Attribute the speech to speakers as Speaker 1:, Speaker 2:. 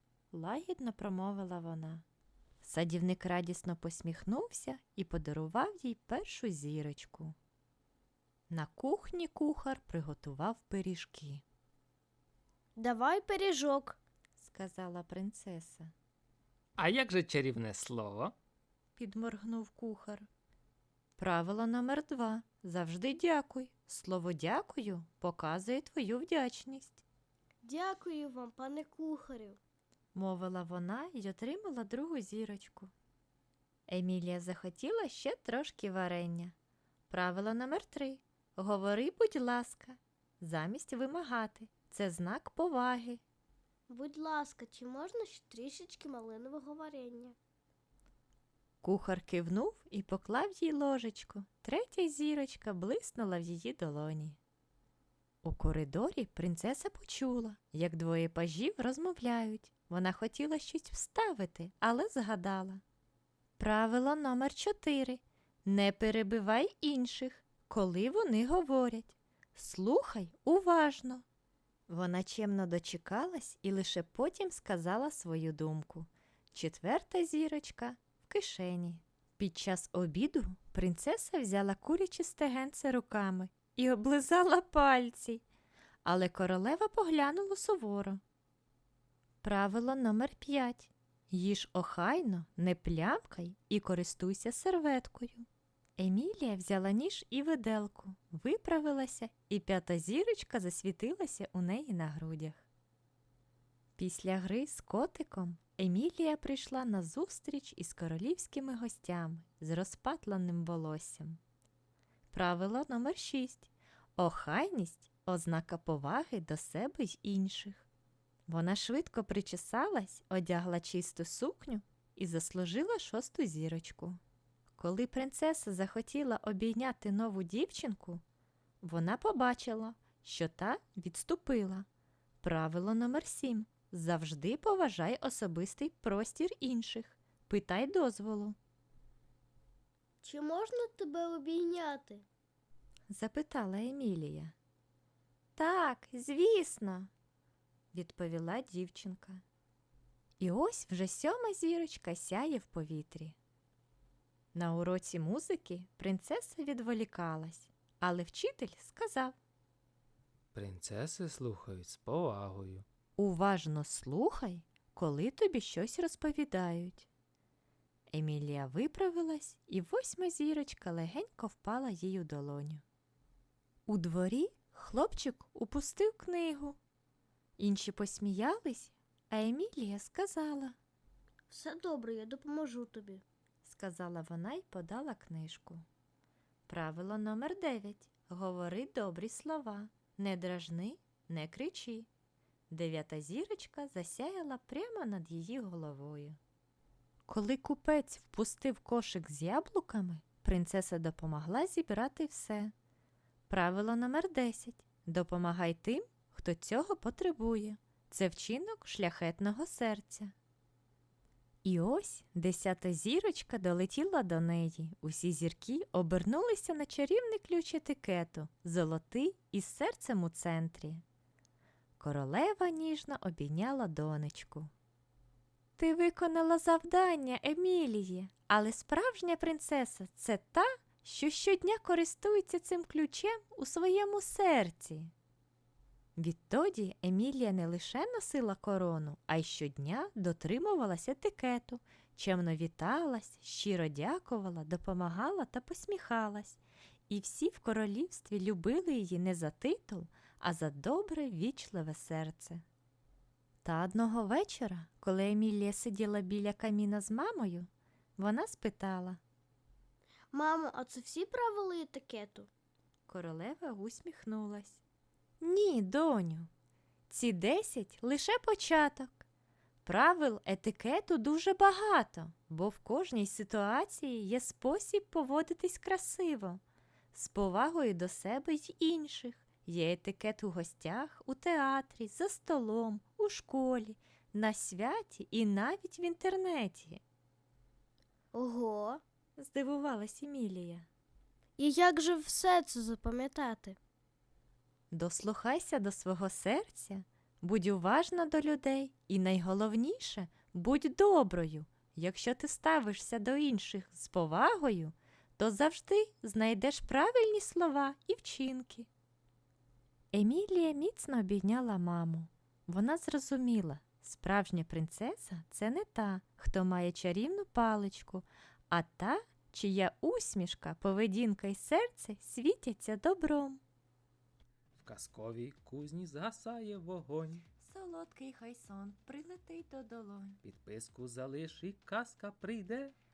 Speaker 1: лагідно промовила вона. Садівник радісно посміхнувся і подарував їй першу зірочку. На кухні кухар приготував пиріжки.
Speaker 2: Давай пиріжок.
Speaker 1: сказала принцеса.
Speaker 3: А як же чарівне слово?
Speaker 1: підморгнув кухар. Правило номер два. Завжди дякуй. Слово дякую показує твою вдячність,
Speaker 2: Дякую вам, пане кухарю.
Speaker 1: мовила вона і отримала другу зірочку. Емілія захотіла ще трошки варення. Правило номер три. Говори, будь ласка, замість вимагати. Це знак поваги.
Speaker 2: Будь ласка, чи можна ще трішечки малинового варення?
Speaker 1: Кухар кивнув і поклав їй ложечку. Третя зірочка блиснула в її долоні. У коридорі принцеса почула, як двоє пажів розмовляють. Вона хотіла щось вставити, але згадала. Правило номер чотири. Не перебивай інших, коли вони говорять. Слухай уважно. Вона чемно дочекалась і лише потім сказала свою думку. Четверта зірочка кишені. Під час обіду принцеса взяла куряче стегенце руками і облизала пальці, але королева поглянула суворо. Правило номер п'ять. Їж охайно, не плямкай і користуйся серветкою. Емілія взяла ніж і виделку, виправилася, і п'ята зірочка засвітилася у неї на грудях. Після гри з котиком Емілія прийшла на зустріч із королівськими гостями з розпатленим волоссям. Правило номер 6. Охайність ознака поваги до себе й інших. Вона швидко причесалась, одягла чисту сукню і заслужила шосту зірочку. Коли принцеса захотіла обійняти нову дівчинку, вона побачила, що та відступила. Правило номер 7. Завжди поважай особистий простір інших. Питай дозволу.
Speaker 2: Чи можна тебе обійняти?
Speaker 1: запитала Емілія. Так, звісно, відповіла дівчинка. І ось вже сьома зірочка сяє в повітрі. На уроці музики принцеса відволікалась, але вчитель сказав
Speaker 3: Принцеси слухають з повагою.
Speaker 1: Уважно слухай, коли тобі щось розповідають. Емілія виправилась, і восьма зірочка легенько впала їй у долоню. У дворі хлопчик упустив книгу. Інші посміялись, а Емілія сказала,
Speaker 2: Все добре, я допоможу тобі.
Speaker 1: сказала вона й подала книжку. Правило номер дев'ять. Говори добрі слова. Не дражни, не кричи. Дев'ята зірочка засяяла прямо над її головою. Коли купець впустив кошик з яблуками, принцеса допомогла зібрати все. Правило номер 10. Допомагай тим, хто цього потребує. Це вчинок шляхетного серця. І ось десята зірочка долетіла до неї. Усі зірки обернулися на чарівний ключ етикету, золотий із серцем у центрі. Королева ніжно обійняла донечку. Ти виконала завдання, Емілії, але справжня принцеса це та, що щодня користується цим ключем у своєму серці. Відтоді Емілія не лише носила корону, а й щодня дотримувалась етикету, чемно віталась, щиро дякувала, допомагала та посміхалась. І всі в королівстві любили її не за титул, а за добре вічливе серце. Та одного вечора, коли Емілія сиділа біля каміна з мамою, вона спитала.
Speaker 2: Мамо, а це всі правила етикету?
Speaker 1: Королева усміхнулась. Ні, доню, ці десять лише початок. Правил етикету дуже багато, бо в кожній ситуації є спосіб поводитись красиво, з повагою до себе й інших. Є етикет у гостях, у театрі, за столом, у школі, на святі і навіть в інтернеті,
Speaker 2: Ого.
Speaker 1: здивувалась Емілія.
Speaker 2: І як же все це запам'ятати?
Speaker 1: Дослухайся до свого серця, будь уважна до людей і найголовніше будь доброю. Якщо ти ставишся до інших з повагою, то завжди знайдеш правильні слова і вчинки. Емілія міцно обійняла маму. Вона зрозуміла, справжня принцеса це не та, хто має чарівну паличку, а та, чия усмішка, поведінка і серце світяться добром.
Speaker 3: В казковій кузні згасає вогонь.
Speaker 1: Солодкий хай сон прилетить до долонь,
Speaker 3: Підписку залиш і казка прийде.